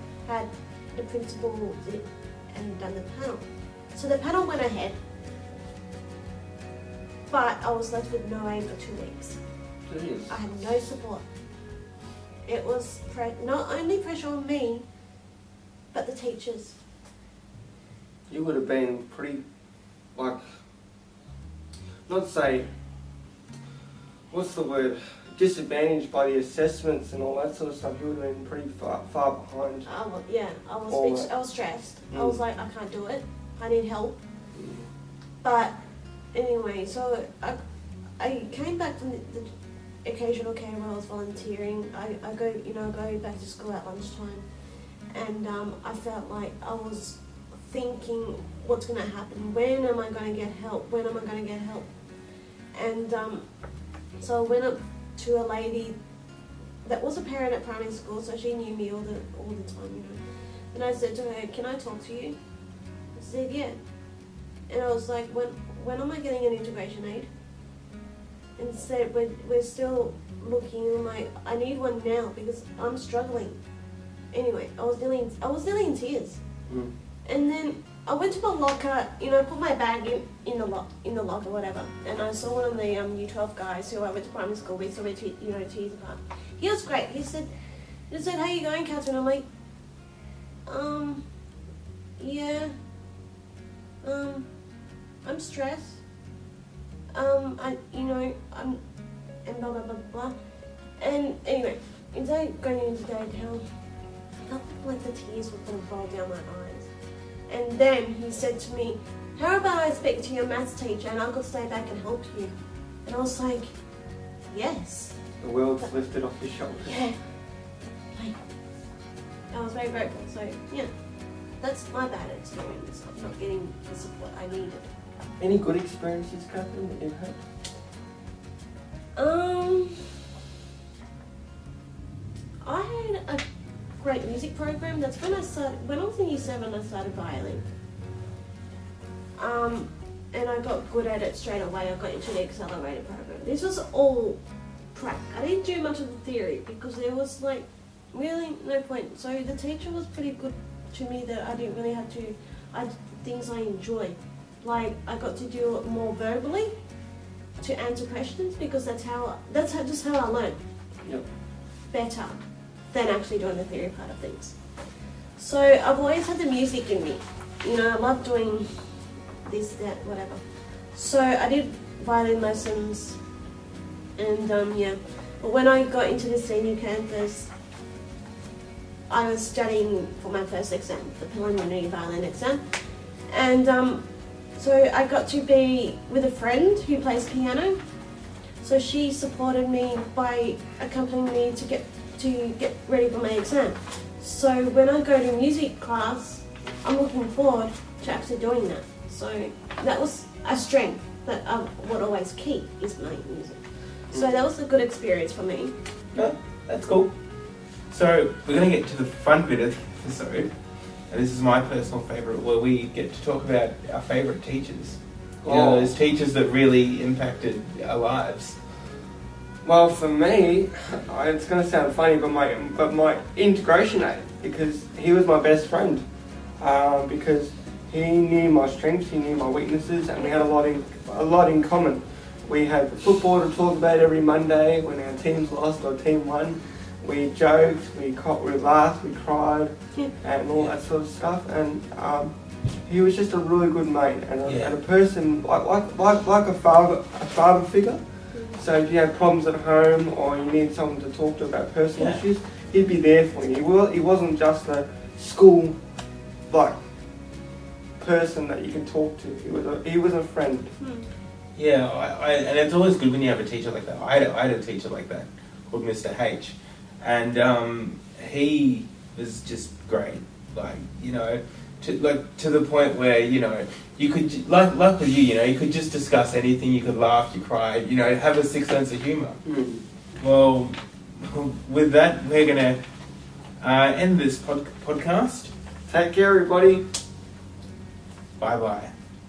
had the principal did and done the panel. So the panel went ahead, but I was left with no aid for two weeks. Jeez. I had no support. It was not only pressure on me, but the teachers. You would have been pretty, like, not say, what's the word, disadvantaged by the assessments and all that sort of stuff. You would have been pretty far, far behind. I was, yeah, I was. I was stressed. I Mm. was like, I can't do it. I need help. But anyway, so I, I came back from the, the occasional care where I was volunteering. I, I go, you know, go back to school at lunchtime, and um, I felt like I was thinking, what's going to happen? When am I going to get help? When am I going to get help? And um, so I went up to a lady that was a parent at primary school, so she knew me all the all the time, you know. And I said to her, "Can I talk to you?" I said, "Yeah." And I was like, "When when am I getting an integration aid?" And said, "We're we're still looking." I'm like, "I need one now because I'm struggling." Anyway, I was nearly I was nearly in tears. Mm. And then I went to my locker, you know, put my bag in, in the lock in the locker, whatever. And I saw one of the um, U12 guys who I went to primary school with, so we're two, you know years apart. He was great. He said, he said, "How you going, Catherine?" I'm like, um, yeah, um, I'm stressed. Um, I, you know, I'm, and blah blah blah blah. And anyway, instead of going into detail, I felt like the tears were going to roll down my eyes. And then he said to me, How about I speak to your maths teacher and I could stay back and help you? And I was like, Yes. The world's lifted off your shoulders. Yeah. Like, I was very grateful. So, yeah, that's my bad experience of not getting the support I needed. Any good experiences, Catherine, that you've had? Great music program. That's when I started. When I was in year seven, I started violin. Um, and I got good at it straight away. I got into the accelerated program. This was all prac. I didn't do much of the theory because there was like really no point. So the teacher was pretty good to me that I didn't really have to. I things I enjoy. Like I got to do it more verbally to answer questions because that's how that's how, just how I learn Yep. better than actually doing the theory part of things. So I've always had the music in me. You know, I love doing this, that, whatever. So I did violin lessons, and um, yeah. But when I got into the senior campus, I was studying for my first exam, the preliminary violin exam, and um, so I got to be with a friend who plays piano. So she supported me by accompanying me to get to get ready for my exam. So when I go to music class, I'm looking forward to actually doing that. So that was a strength that I would always keep is my music. So that was a good experience for me. No, that's cool. So we're going to get to the fun bit of the episode, and this is my personal favourite, where we get to talk about our favourite teachers. You know, Oh. those teachers that really impacted our lives. Well, for me, it's going to sound funny, but my but my integration aid because he was my best friend. Um, because he knew my strengths, he knew my weaknesses, and we had a lot in a lot in common. We had football to talk about every Monday when our teams lost or team won. We joked, we co- we laughed, we cried, Yeah. and all that sort of stuff. And um, he was just a really good mate and a, Yeah. and a person like like like, like a father a father figure. So if you had problems at home or you need someone to talk to about personal Yeah. issues, he'd be there for you. He, wa- he wasn't just a school like person that you can talk to. He was a, he was a friend. Hmm. Yeah, I, I, and it's always good when you have a teacher like that. I had, I had a teacher like that called Mr. H, and um, he was just great. Like you know, to like to the point where you know you could like like with you, you know, you could just discuss anything. You could laugh, you cry, you know, have a sick sense of humor. Mm. Well, with that, we're gonna uh, end this pod- podcast. Take care, everybody. Bye bye,